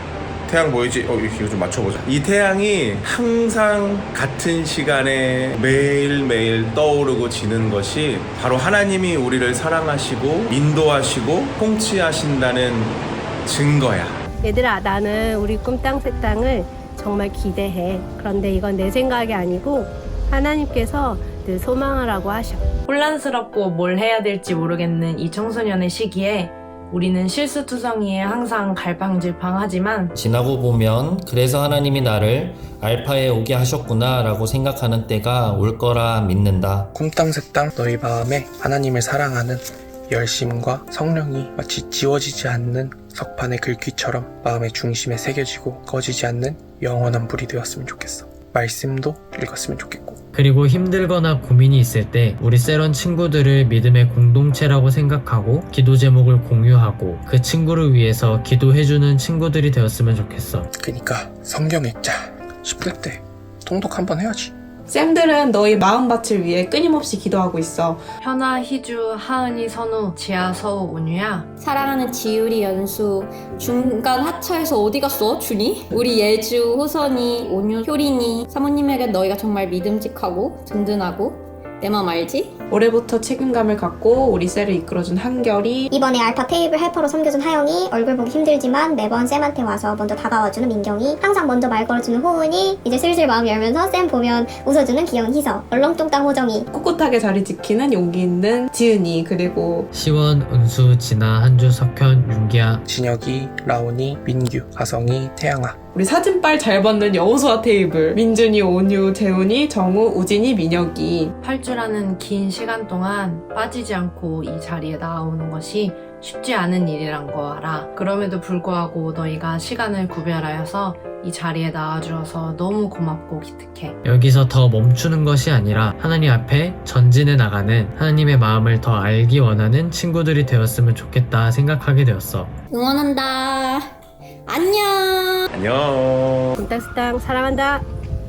태양 보이지? 어 이거 좀 맞춰보자 이 태양이 항상 같은 시간에 매일매일 떠오르고 지는 것이 바로 하나님이 우리를 사랑하시고 인도하시고 통치하신다는 증거야 얘들아, 나는 우리 꿈땅 새 땅을 정말 기대해. 그런데 이건 내 생각이 아니고 하나님께서 늘 소망하라고 하셔. 혼란스럽고 뭘 해야 될지 모르겠는 이 청소년의 시기에 우리는 실수투성이에 항상 갈팡질팡하지만 지나고 보면 그래서 하나님이 나를 알파에 오게 하셨구나 라고 생각하는 때가 올 거라 믿는다 꿈땅새 땅 너희 마음에 하나님을 사랑하는 열심과 성령이 마치 지워지지 않는 석판의 글귀처럼 마음의 중심에 새겨지고 꺼지지 않는 영원한 불이 되었으면 좋겠어. 말씀도 읽었으면 좋겠고. 그리고 힘들거나 고민이 있을 때 우리 세런 친구들을 믿음의 공동체라고 생각하고 기도 제목을 공유하고 그 친구를 위해서 기도해주는 친구들이 되었으면 좋겠어. 그니까 성경 읽자 싶을 때 통독 한번 해야지. 쌤들은 너희 마음밭을 위해 끊임없이 기도하고 있어. 현아, 희주, 하은이, 선우, 지아, 서우, 온유야. 사랑하는 지율이, 연수, 중간 하차에서 어디 갔어, 준이? 우리 예주, 호선이, 온유, 효린이, 사모님에게 너희가 정말 믿음직하고 든든하고 내 맘 알지? 올해부터 책임감을 갖고 우리 셀을 이끌어준 한결이 이번에 알파 테이블 헬퍼로 섬겨준 하영이 얼굴 보기 힘들지만 매번 쌤한테 와서 먼저 다가와주는 민경이 항상 먼저 말 걸어주는 호은이 이제 슬슬 마음 열면서 쌤 보면 웃어주는 귀여운 희서 얼렁뚱땅 호정이. 꿋꿋하게 자리 지키는 용기 있는 지은이 그리고 시원, 은수, 진아, 한주, 석현, 윤기야, 진혁이, 라온이, 민규, 가성이, 태양아 우리 사진빨 잘 받는 여호수아 테이블 민준이, 온유, 재훈이, 정우, 우진이, 민혁이 8주라는 긴 시간 동안 빠지지 않고 이 자리에 나오는 것이 쉽지 않은 일이란 거 알아. 그럼에도 불구하고 너희가 시간을 구별하여서 이 자리에 나와주어서 너무 고맙고 기특해. 여기서 더 멈추는 것이 아니라 하나님 앞에 전진해 나가는 하나님의 마음을 더 알기 원하는 친구들이 되었으면 좋겠다 생각하게 되었어. 응원한다. 안녕. 안녕. 꿈땅스땅 사랑한다.